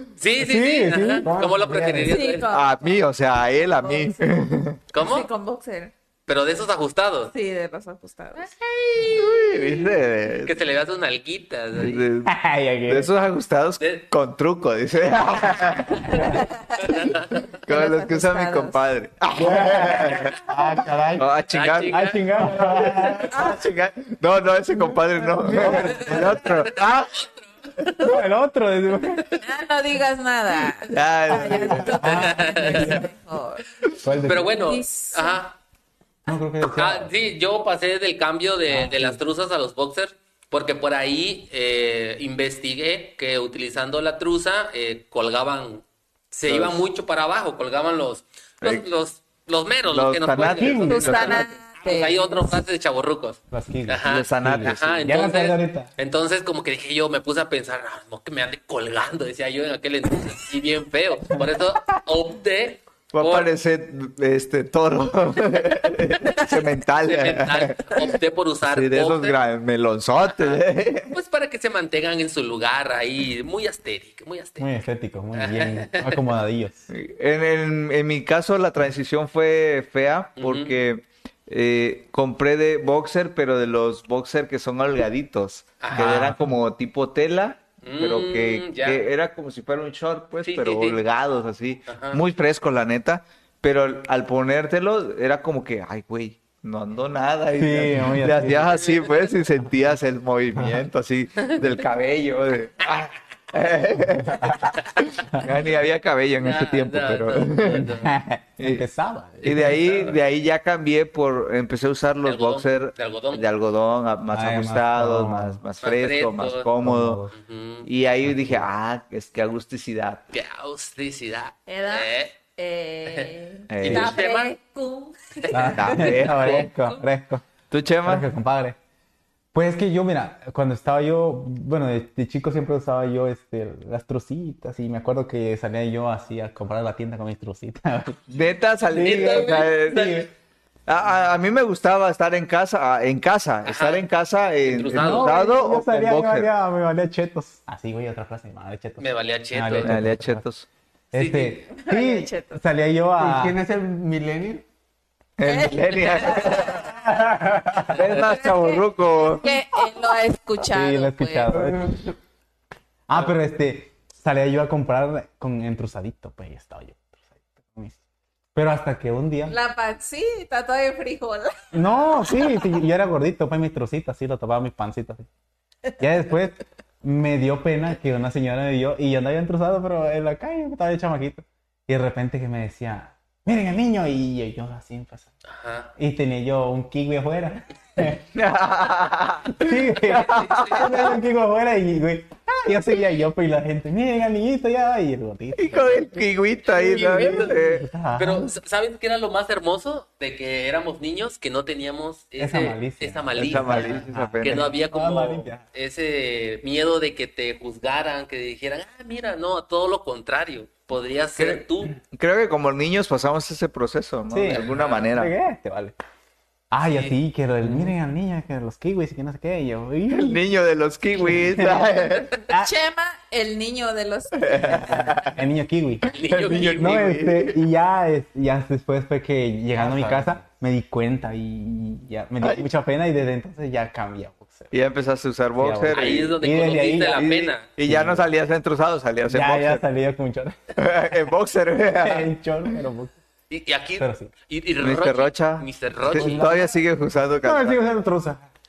Sí, sí, sí. Sí, sí, ajá. ¿cómo ¿Cómo lo ah. prefieres? preferirías? Sí, con, A mí, o sea, a él, a mí. sí, ¿Cómo? con boxer. Pero de esos ajustados. Sí, de los ajustados. Uy, ¿viste? Que se le vean sus nalguitas. ahí. De- Ay, ay, de esos ajustados De- con truco, dice. Como los que usa mi ajustados. compadre. Ah, caray. Ah, a chingar. chingar. ay, chingada. Ah, chingar. No, no, ese compadre no. El otro. Ah, No, el otro. decimos. Ah, no digas nada. ya, Ay, ya, tú también eres mejor. ¿Cuál de- Pero bueno, Dice- ajá. No creo que Ah, decía. sí, yo pasé del cambio Ah, de, de las truzas a los boxers porque por ahí eh, investigué que utilizando la truza eh, colgaban, se Los- iba mucho para abajo, colgaban los, los, Eh, los, los meros, los, los que nos pueden- tanates. los- los Tus tanates. tanates. Hay otros clases de chaburrucos. Las kilos. Ajá. Los tanates, Ajá, sí. Ya las entonces, traigo ahorita. entonces como que dije yo, me puse a pensar, "Ah, no, que me ande colgando, decía yo en aquel entonces, y bien feo. Por eso opté Va a por- aparecer este toro. Cemental. cemental. Opté por usar Sí, de esos boxers. gran melonzotes. Pues para que se mantengan en su lugar ahí, muy asteric, muy Muy asteric. estéticos, muy bien. Acomodadillos. En, en- en mi caso la transición fue fea porque eh, compré de boxer, pero de los boxer que son holgaditos, que Ajá. eran como tipo tela, pero Mm, que, ya. que era como si fuera un short, pues, Sí, pero sí, sí. holgados así, Ajá. muy frescos la neta, pero al, al ponértelo era como que, ay, güey. No ando nada. Y Sí, le- muy le así. hacías así, pues, y sentías el movimiento así del cabello. de- "Ah". Ya ni había cabello en ese No, tiempo, no, pero... no, no, no. Empezaba. Y de ahí, de ahí ya cambié por, empecé a usar los algodón, boxers de algodón. algodón, a- más Ay, más ajustados, cómodo. más, más fresco, más fresco. cómodo. Ujú. Y ahí dije, ah, es que agusticidad. Qué austricidad. Edad. Eh, Eh, Eh. ¿Y ¿Y tema? Ah, Está fresco. fresco, fresco. ¿Tú, Chema? Gracias, compadre. Pues es que yo, mira, cuando estaba yo, bueno, de, de chico siempre usaba yo este, las trucitas y me acuerdo que salía yo así a comprar a la tienda con mis trucitas. Neta salí. Neta, o sea, güey. eh, a, a- a mí me gustaba estar en casa, ah, en casa, estar en casa en, en Entruzado. usado yo o con salía, me boxer. valía, me valía chetos. Así, güey, otra frase, me valía chetos. Me valía chetos. Me valía chetos. Este, Me valía sí, chetos. salía yo ¿Y a... quién es el millennial? En millennial. es más chaburruco. Que él lo ha escuchado. Sí, lo he pues. escuchado. Ah, pero este, salía yo a comprar con entruzadito, pues, y estaba yo entruzadito con mis- Pero hasta que un día... La pancita toda de frijol. No, sí, sí, yo era gordito, pues mis trucitas, sí, lo tapaba mis pancitas. sí. Ya después me dio pena que una señora me vio y yo andaba bien truzado, pero en la calle estaba de chamaquito. Y de repente que me decía, miren el niño, y yo, yo así empezaba. Ajá. Y tenía yo un kiwi afuera. Sí, güey. Tenía un kiwi afuera y, güey, ah, yo seguía yo, pues, y la gente, miren al niñito ya, y el gordito. Y con el kigüito ahí, ¿no? Kiwito. Eh, Ah, Pero, s- ¿saben qué era lo más hermoso? De que éramos niños que no teníamos Esa ese- malicia. esa malicia. Esa malicia, esa Ajá. pena. Que no había Ah, como malicia. ese miedo de que te juzgaran, que dijeran, ah, mira, no, todo lo contrario. Podría ser tú. Creo que como niños pasamos ese proceso, ¿no? Sí. De alguna manera. Mm. ¿qué? Te vale. Ay, así, que lo del, miren al niño, que los kiwis y que no sé qué, y yo, "Uy". El niño de los kiwis. El Ah. Chema, el niño de los. El niño kiwi. El niño niño kiwi. No, kiwi. este, y ya, es- ya después fue que llegando a mi Ah, casa me di cuenta y ya me dio Ay. mucha pena y desde entonces ya cambié boxer. Y ya empezaste a usar boxer. Ahí es y, donde Y desde conociste ahí la y- pena. y ya no salías en trozado, salías en Ya, ya boxer. salí yo con un chorro. en boxer. En chorro, pero boxer. Y, y aquí, Pero sí. y, y Mr. Rocha. Mr. Rocha. Sí, Todavía sigues usando No, calzado. sigo usando truza.